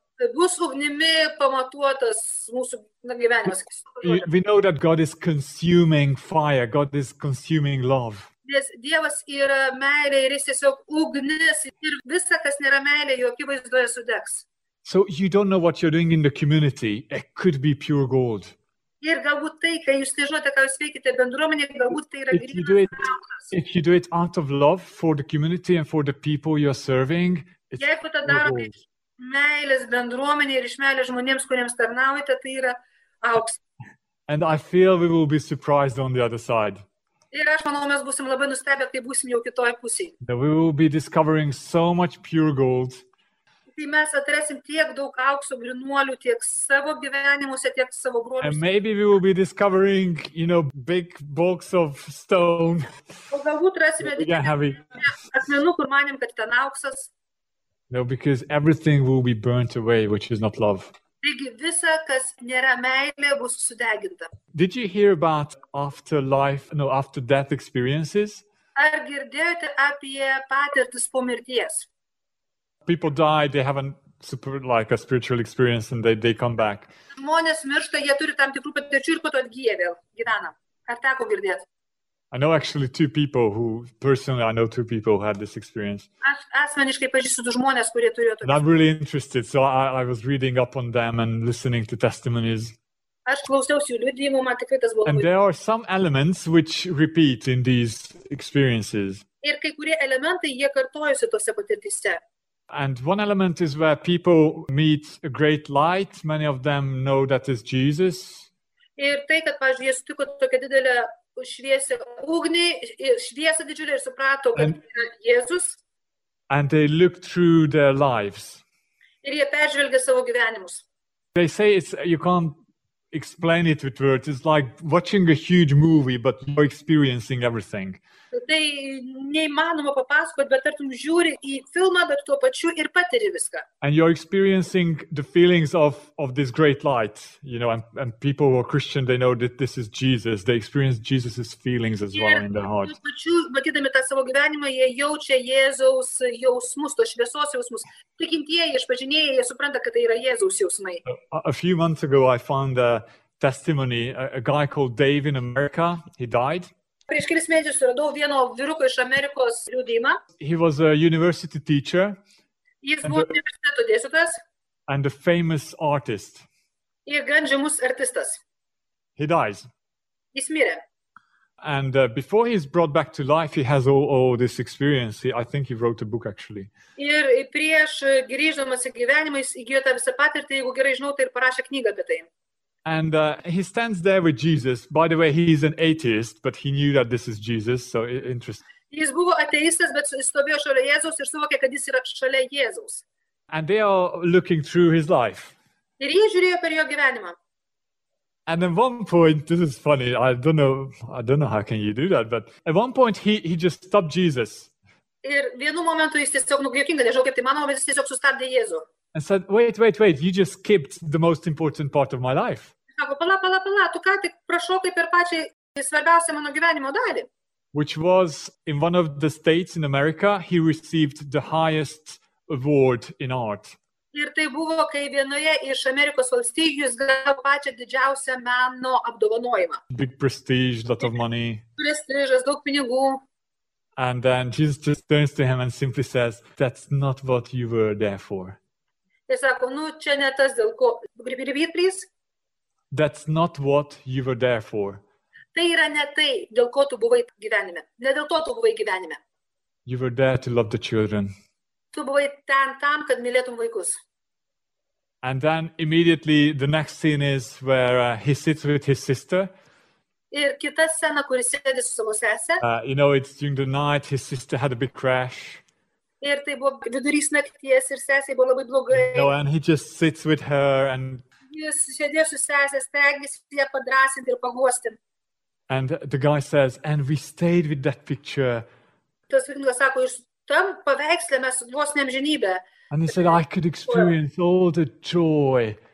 Bus ugnimi pamatuotas mūsų na, gyvenimas. We we know that God is consuming fire, God is consuming love. Nes Dievas yra meilė ir jis tiesiog ugnis ir visa, kas nėra meilė, jokie vaizdoje sudegs. So you don't know what you're doing in the community. It could be pure gold. Ir galbūt tai, kai jūs nežinote, ką jūs veikite bendruomenėje, galbūt tai yra If you do it, grynas melas. if you do it out of love for the community and for the people you're serving, It's Jeigu tą darote gold. iš meilės bendruomenė ir iš meilės žmonėms, kuriems tarnaujate, tai yra auksas. And I feel we will be surprised on the other side. Ir aš manau, mes busim labai nustebę, kai busim jau kitoje pusėje. That we will be discovering so much pure gold Kai Tai mes atrasim tiek daug aukso grinuolių tiek savo gyvenimuose, tiek savo and broliuose. maybe we will be discovering, you know, big blocks of stone. O galbūt rasime yeah, heavy. asmenų, kur manėm, kad ten auksas. No, because everything will be burnt away, which is not love. Taigi visa, kas nėra meilė, bus sudeginta. Did you hear about afterlife, no, after death experiences? Ar girdėjote apie patirtis po mirties? People die, they have a super, like a spiritual experience, and they, they come back. Žmonės miršta, jie turi tam tikrų patirčių ir po to atgyja vėl gyvena. Ar teko girdėti? I know actually two people who, personally, I know two people who had this experience. Aš asmeniškai pažįstu du žmonės, kurie turėjo And tokį. I'm really interested. So I, I was reading up on them and listening to testimonies. Aš klausiausi jų liudijimų, man tikrai tas buvo. And labai- there are some elements which repeat in these experiences. Ir kai kurie elementai, jie kartojosi tose patirtise. And one element is where people meet a great light. Many of them know that is Jesus. Ir tai, kad, pavyzdžiui, jie sutiko tokią didelę šviesę ugnį, ir šviesą didžiulę ir suprato, kad tai Ant- yra Jėzus. And they look through their lives. Ir jie peržvelgia savo gyvenimus. They say it's you can't explain it with words. It's like watching a huge movie, but you're experiencing everything. Tai neįmanoma papasakoti, bet tartum žiūri į filmą, bet tuo pačiu ir patiri viską. And you're experiencing the feelings of, of this great light, you know, and, and people who are Christian, they know that this is Jesus. They experience Jesus' feelings as well Ir in their heart. tuo pačiu, matydami tą savo gyvenimą, jie jaučia Jėzaus jausmus, tos šviesos jausmus. Tikintieji, išpažinėjai, jie supranta, kad tai yra Jėzaus jausmai. A a few months ago, I found a testimony. A, a guy called Dave in America, he died. Prieš kelis mėnesius radau vieno vyruko iš Amerikos liūdėjimą. He was a university teacher Jis buvo Anda- universiteto dėstytojas and a famous artist. ir gan žymus artistas. He dies. Jis mirė. And uh, before he's brought back to life, he has all, all this experience. He, I think he wrote a book actually. Ir prieš grįždamas į gyvenimą jis įgyjo tą visą patirtį, jeigu gerai žinau, tai ir parašė knygą apie tai. And uh, he stands there with Jesus. By the way, he's an atheist, but he knew that this is Jesus. So i- interesting. Jis buvo ateistas, bet jis stovėjo šalia Jėzaus ir suvokė, kad jis yra šalia Jėzaus. And they are looking through his life. Ir jie žiūrėjo per jo gyvenimą. And at one point, this is funny. I don't know. I don't know how can you do that. But at one point, he he just stopped Jesus Ir vienu momentu jis tiesiog, nu, jokinga, nežinau kaip tai manoma, bet jis tiesiog sustabdė Jėzų. and said, "Wait, wait, wait! You just skipped the most important part of my life, Jis sako, pala, pala, pala, tu ką tik prašokai per pačią svarbiausią mano gyvenimo dalį. which was in one of the states in America. He received the highest award in art, Ir tai buvo, kai vienoje iš Amerikos valstybių jis gavo pačią didžiausią meno apdovanojimą. big prestige, lot of money." Prestižas, daug pinigų. And then Jesus just turns to him and simply says, "That's not what you were there for. Ir sako, nu, čia ne tas, dėl ko. Repeat, please. That's not what you were there for. Tai yra ne tai, dėl ko tu buvai gyvenime. Ne dėl to tu buvai gyvenime. You were there to love the children." Tu buvai ten tam, kad mylėtum vaikus. And then immediately the next scene is where uh, he sits with his sister. Ir kita scena, kuris sėdi su savo sesė, Uh, you know, it's during the night. His sister had a big crash. ir tai buvo vidurys nakties, ir sesė buvo labai blogai. No, and he just sits with her and Jis sėdėjo su sesė, stengėsi ją padrasinti ir paguosti. and the guy says, and we stayed with that picture. Tas vaikinas sako, iš tam paveikslė mes vos nemžinybę. And he said, I could experience all the joy